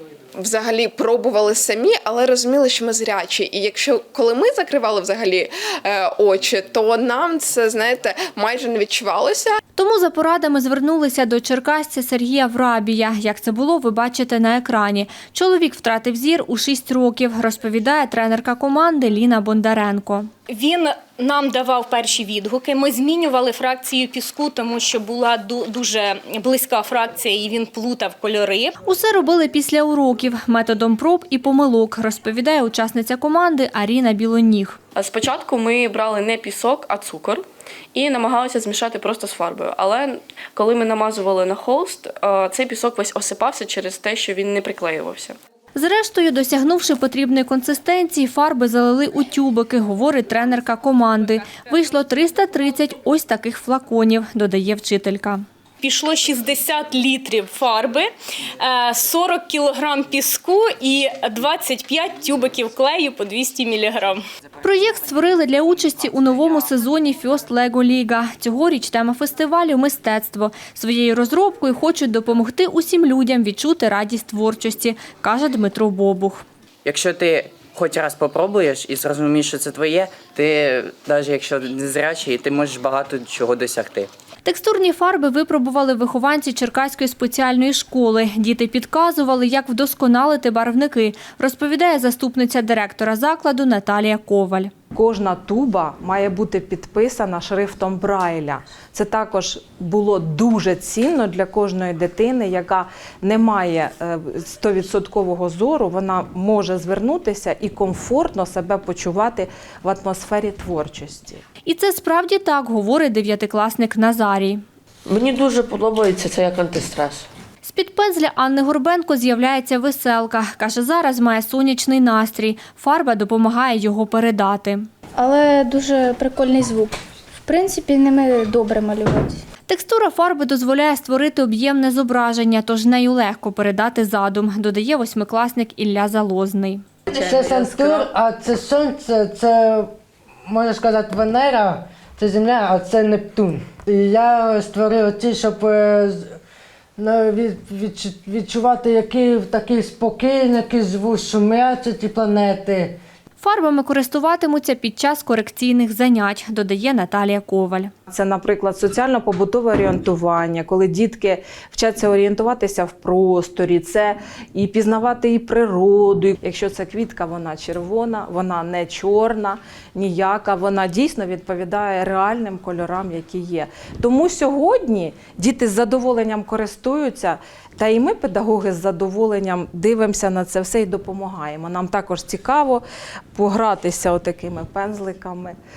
взагалі пробували самі, але розуміли, що ми зрячі. І якщо коли ми закривали взагалі е, очі, то нам це знаєте майже не відчувалося. Тому за порадами звернулися до черкасця Сергія Врабія. Як це було, ви бачите на екрані. Чоловік втратив зір у 6 років, розповідає тренерка команди Ліна Бондаренко. Він нам давав перші відгуки. Ми змінювали фракцію піску, тому що була дуже близька фракція, і він плутав кольори. Усе робили після уроків, методом проб і помилок, розповідає учасниця команди Аріна Білоніг. Спочатку ми брали не пісок, а цукор і намагалися змішати просто з фарбою. Але коли ми намазували на холст, е, цей пісок весь осипався через те, що він не приклеювався. Зрештою, досягнувши потрібної консистенції, фарби залили у тюбики, говорить тренерка команди. Вийшло 330 ось таких флаконів, додає вчителька. Пішло 60 літрів фарби, е, 40 кілограм піску і 25 тюбиків клею по 200 міліграм. Проєкт створили для участі у новому сезоні Фьост Лего Ліга. Цьогоріч тема фестивалю мистецтво. Своєю розробкою хочуть допомогти усім людям відчути радість творчості, каже Дмитро Бобух. Якщо ти хоч раз попробуєш і зрозумієш, що це твоє, ти, навіть якщо не зрячий, ти можеш багато чого досягти. Текстурні фарби випробували вихованці Черкаської спеціальної школи. Діти підказували, як вдосконалити барвники, розповідає заступниця директора закладу Наталія Коваль. Кожна туба має бути підписана шрифтом Брайля. Це також було дуже цінно для кожної дитини, яка не має е, 100% зору. Вона може звернутися і комфортно себе почувати в атмосфері творчості. І це справді так, говорить дев'ятикласник Назарій. Мені дуже подобається це як антистрес. З-під пензля Анни Горбенко з'являється веселка. Каже, зараз має сонячний настрій. Фарба допомагає його передати. але дуже прикольний звук. В принципі, ними добре малювати. Текстура фарби дозволяє створити об'ємне зображення, тож нею легко передати задум, додає восьмикласник Ілля Залозний. Це Сатурн, а це сонце, це можна сказати Венера, це Земля, а це Нептун. І я створив ті, щоб відчувати, який такий спокійний, який звук шумять ті планети. Фарбами користуватимуться під час корекційних занять, додає Наталія Коваль. Це, наприклад, соціально-побутове орієнтування, коли дітки вчаться орієнтуватися в просторі, це і пізнавати і природу. Якщо це квітка, вона червона, вона не чорна, ніяка. Вона дійсно відповідає реальним кольорам, які є. Тому сьогодні діти з задоволенням користуються. Та і ми, педагоги, з задоволенням дивимося на це все і допомагаємо. Нам також цікаво погратися отакими пензликами,